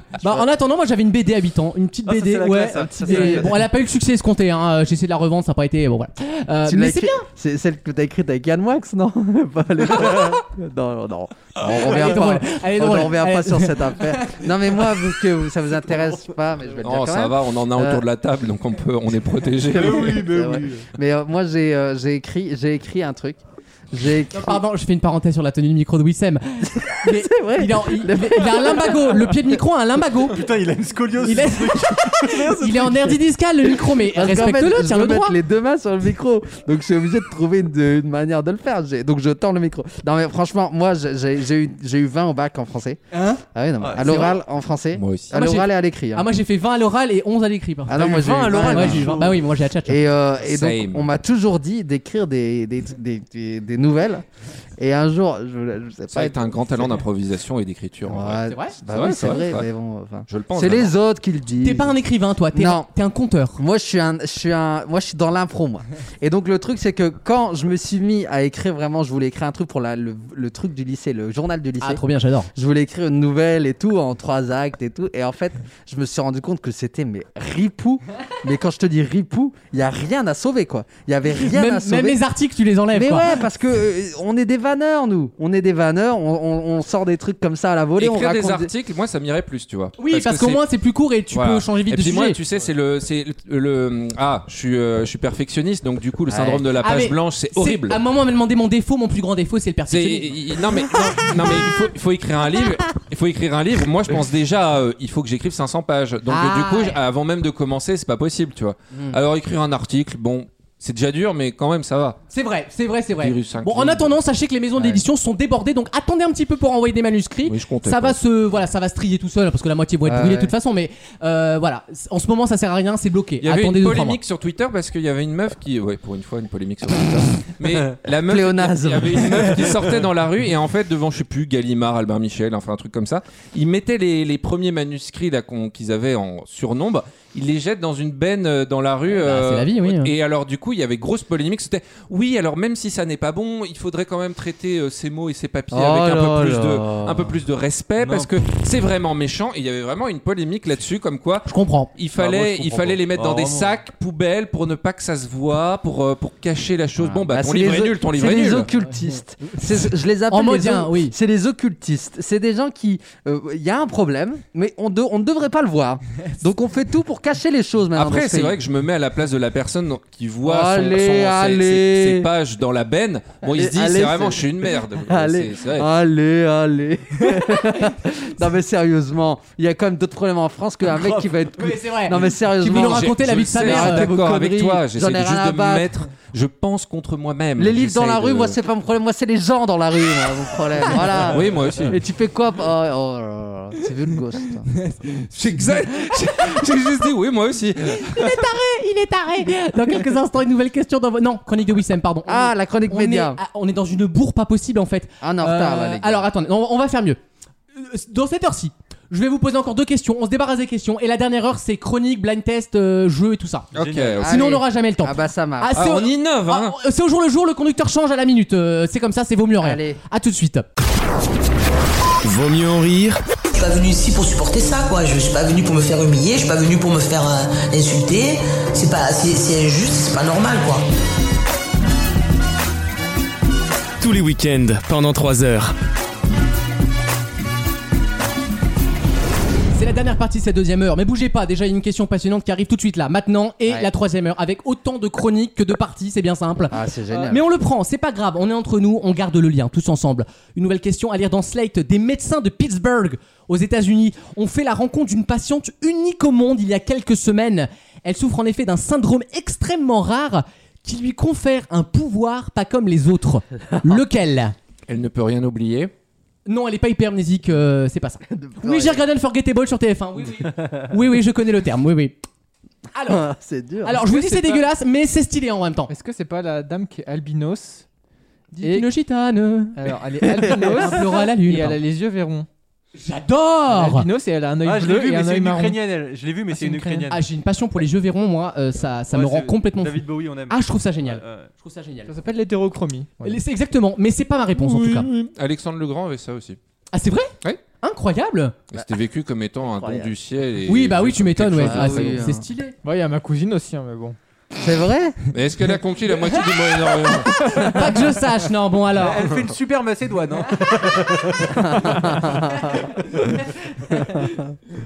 Bah, en attendant, moi j'avais une BD habitant, une petite Ah, ça, BD. c'est la ouais, classe, hein, ça. une petite Ça, c'est la BD. classe. Bon, elle a pas eu le succès escompté, hein. euh, J'ai essayé de la revendre, ça n'a pas été. Bon, voilà. Euh, Tu l'as mais c'est écrit- bien. C'est celle que t'as écrite avec Yann Wax, non Pas les- Non, non, non. On Elle est revient drôle, pas. elle est On drôle, ne revient elle est- pas sur cette affaire. Non, mais moi, vu que ça vous intéresse pas, mais je vais le dire Non, quand ça même. va, on en a autour Euh. de la table, donc on peut, on est protégé. Mais Ah oui, mais C'est vrai. oui. Mais euh, moi, j'ai euh, j'ai écrit, j'ai écrit un truc. J'ai écrit. Pardon, je fais une parenthèse sur la tenue de micro de Wissem. Mais C'est vrai. il, est en- il- il a un limbago, le pied de micro a un limbago. Putain, il a une scoliose. Il est, il est en hernie discale le micro, mais Parce qu'en respecte-le, fait, je tiens veux le droit. mettre les deux mains sur le micro. Donc je suis obligé de trouver une, une manière de le faire. J'ai- Donc je tends le micro. Non mais franchement, moi j'ai- j'ai j'ai eu, j'ai eu 20 au bac en français. Hein ah oui, non, mais Ouais, à l'oral en français. Moi aussi. À Ah, moi, j'ai- l'oral et à l'écrit. hein. Ah, moi j'ai fait 20 à l'oral et 11 à l'écrit. par Ah contre. non, moi j'ai eu 20 à l'oral. Ouais, j'ai eu 20. Bah oui, moi j'ai la tchatcha. Et, euh, et donc, Same. on m'a toujours dit d'écrire des, des, des, des- des nouvelles. Et un jour, je, je sais Ça pas. est un grand talent d'improvisation et d'écriture. en Ouais, vrai. C'est vrai bah C'est oui, vrai, c'est c'est vrai, vrai. mais bon. enfin. Je le pense. hein. C'est d'abord. les autres qui le disent. T'es pas un écrivain, toi, t'es Non. un, t'es un conteur. Moi, je suis un, je suis un, moi, je suis dans l'impro, moi. Et donc, le truc, c'est que quand je me suis mis à écrire vraiment, je voulais écrire un truc pour la, le, le truc du lycée, le journal du lycée. Ah, trop bien, j'adore. Je voulais écrire une nouvelle et tout en trois actes et tout. Et en fait, je me suis rendu compte que c'était mais ripou. Mais quand je te dis ripou, il y a rien à sauver, quoi. Il y avait rien à Même, sauver. même les articles, tu les enlèves. mais quoi. ouais, parce que euh, on est des vanneurs, nous. On est des vanneurs, on, on- on sort des trucs comme ça à la volée. on Écrire raconte des articles, moi ça m'irait plus, tu vois. Oui, parce qu'au moins, c'est plus court et tu peux changer vite et de puis moi, sujet. tu sais, c'est le, c'est le, le- ah, je suis, euh, je suis perfectionniste, donc du coup, le syndrome de la Ah, page mais blanche, c'est horrible. À un moment, on m'a demandé mon défaut. Mon plus grand défaut, c'est le C'est- perfectionnisme. il- il- non mais non, non, mais il faut, il faut écrire un livre. Il faut écrire un livre. Moi je pense déjà euh, il faut que j'écrive 500 pages. Donc euh, Ah, du coup ouais. j- avant même de commencer c'est pas possible tu vois. Hmm. Alors écrire un article bon c'est déjà dur mais quand même ça va. C'est vrai, c'est vrai, c'est vrai. Virus cinq Bon, en livres. attendant, sachez que les maisons d'édition sont débordées, donc attendez un petit peu pour envoyer des manuscrits. Oui, je comptais, ça quoi. va se, voilà, ça va se trier tout seul parce que la moitié vont être Ouais, brûlée de ouais. toute façon. Mais euh, voilà, en ce moment, ça sert à rien, c'est bloqué. Il y avait attendez une deux, trois mois. polémique sur Twitter parce qu'il y avait une meuf qui, ouais, pour une fois, une polémique sur Twitter. Mais la meuf, Pléonasme. il y avait une meuf qui sortait dans la rue et en fait devant, je sais plus, Gallimard, Albin Michel, enfin un truc comme ça, ils mettaient les, les premiers manuscrits là qu'on- qu'ils avaient en surnombre, ils les jettent dans une benne euh, dans la rue. euh, Ah, bah, c'est la vie, oui. hein. Et alors du coup, il y avait grosse polémique. C'était oui, alors même si ça n'est pas bon, il faudrait quand même traiter euh, ces mots et ces papiers Oh avec un là peu, plus là. de, un peu plus de respect parce que c'est vraiment méchant. Et il y avait vraiment une polémique là-dessus, comme quoi. Je comprends. Bah, Il fallait, Ah, moi, je il comprends fallait pas. les mettre dans Ah, des vraiment. sacs poubelles pour ne pas que ça se voit, pour, euh, pour cacher la chose. bon, bah, Bah, ton c'est livre les est o- nul, ton livre c'est est les nul. occultistes. C'est- je les appelle En mode les bien, o- C'est les occultistes. C'est des gens qui, euh, il y a un problème, mais on, de- on ne devrait pas le voir. Donc on fait tout pour cacher les choses maintenant. Après, c'est vrai que je me mets à la place de la personne donc, qui voit son- Allez, son- ses- allez. ses, ses pages dans la benne. Bon, il se dit, c'est vraiment, je chez suis une merde. Allez, Ah, C'est- c'est vrai. allez, allez. non mais sérieusement, il y a quand même d'autres problèmes en France qu'un mec qui va être. Oui, c'est vrai. Non mais sérieusement. Qui nous racontait la vie de sa Je mère, suis euh, vos d'accord avec conneries. toi. J'en J'essaie ai de- rien juste à de me battre. mettre. Je pense contre moi-même. Les livres dans J'essaie la rue, de- moi c'est pas mon problème, moi c'est les gens dans la rue, moi, mon problème. Voilà. Oui, moi aussi. Et tu fais quoi Oh, oh là là, c'est vu le ghost. C'est exact. J'ai juste dit, oui, moi aussi. Il est taré, il est taré. Dans quelques instants, une nouvelle question dans vos... Non, chronique de Wissem, pardon. Ah, la chronique média. on est dans une bourre pas possible en fait. Euh, Ah, non, retard, là, les gars. Alors attendez, on, on va faire mieux. Euh, Dans cette heure-ci, je vais vous poser encore deux questions. On se débarrasse des questions. Et la dernière heure, c'est chronique, blind test, euh, jeu et tout ça. Ok, ok. Sinon, on n'aura jamais le temps. Ah bah ça marche. Ah, on innove, hein. c'est au jour le jour, le conducteur change à la minute. Euh, c'est comme ça, c'est vaut mieux rien. Allez. À tout de suite. Vaut mieux en rire Je suis pas venu ici pour supporter ça, quoi. Je suis pas venu pour me faire humilier, je suis pas venu pour me faire euh, insulter. C'est pas, c'est c'est injuste, c'est pas normal, quoi. tous les week-ends pendant 3 heures. C'est la dernière partie de cette deuxième heure, mais bougez pas, déjà il y a une question passionnante qui arrive tout de suite là, maintenant, et Ouais. la troisième heure, avec autant de chroniques que de parties, c'est bien simple. Ah, c'est génial. mais on le prend, c'est pas grave, on est entre nous, on garde le lien, tous ensemble. Une nouvelle question à lire dans Slate, des médecins de Pittsburgh, aux États-Unis, ont fait la rencontre d'une patiente unique au monde il y a quelques semaines. Elle souffre en effet d'un syndrome extrêmement rare qui lui confère un pouvoir pas comme les autres. Lequel oh. Elle ne peut rien oublier. non, elle est pas hypermnésique, euh, c'est pas ça. Oui, j'ai regardé Unforgettable sur TF1. Oui, oui. Oui, oui, je connais le terme. Oui, oui. Alors, c'est dur. Alors, je vous dis, c'est dégueulasse, mais c'est stylé en même temps. Est-ce que c'est pas la dame qui est albinos Et... Une gitane. Alors, elle est albinos. Un pleurat à la lune. Et elle a les yeux verrons. J'adore. Albinos et elle a un œil Ah, je l'ai bleu vu, et mais un c'est œil une marron. Ukrainienne, elle. Je l'ai vu, mais c'est une Ukrainienne. Ah, j'ai une passion pour les jeux verrons, moi. euh, ça ça me Ouais, rend c'est- complètement fou. David Bowie, on aime. Ah, je trouve ça génial. Ouais, ouais. Je trouve ça génial. Ça s'appelle l'hétérochromie. Et C'est exactement, mais c'est pas ma réponse en tout cas. Alexandre le Grand avait ça aussi. Ah, c'est vrai Oui. Incroyable. Et C'était vécu comme étant un don du ciel. et- Oui, bah oui, tu m'étonnes, ouais. quelque chose Ah, de c'est très c'est beau. stylé. Ouais, il y a ma cousine aussi, hein, mais bon. C'est vrai Mais est-ce qu'elle a conquis la moitié du Moyen-Orient Pas que je sache, non, bon alors. Elle fait une super macédoine. Hein.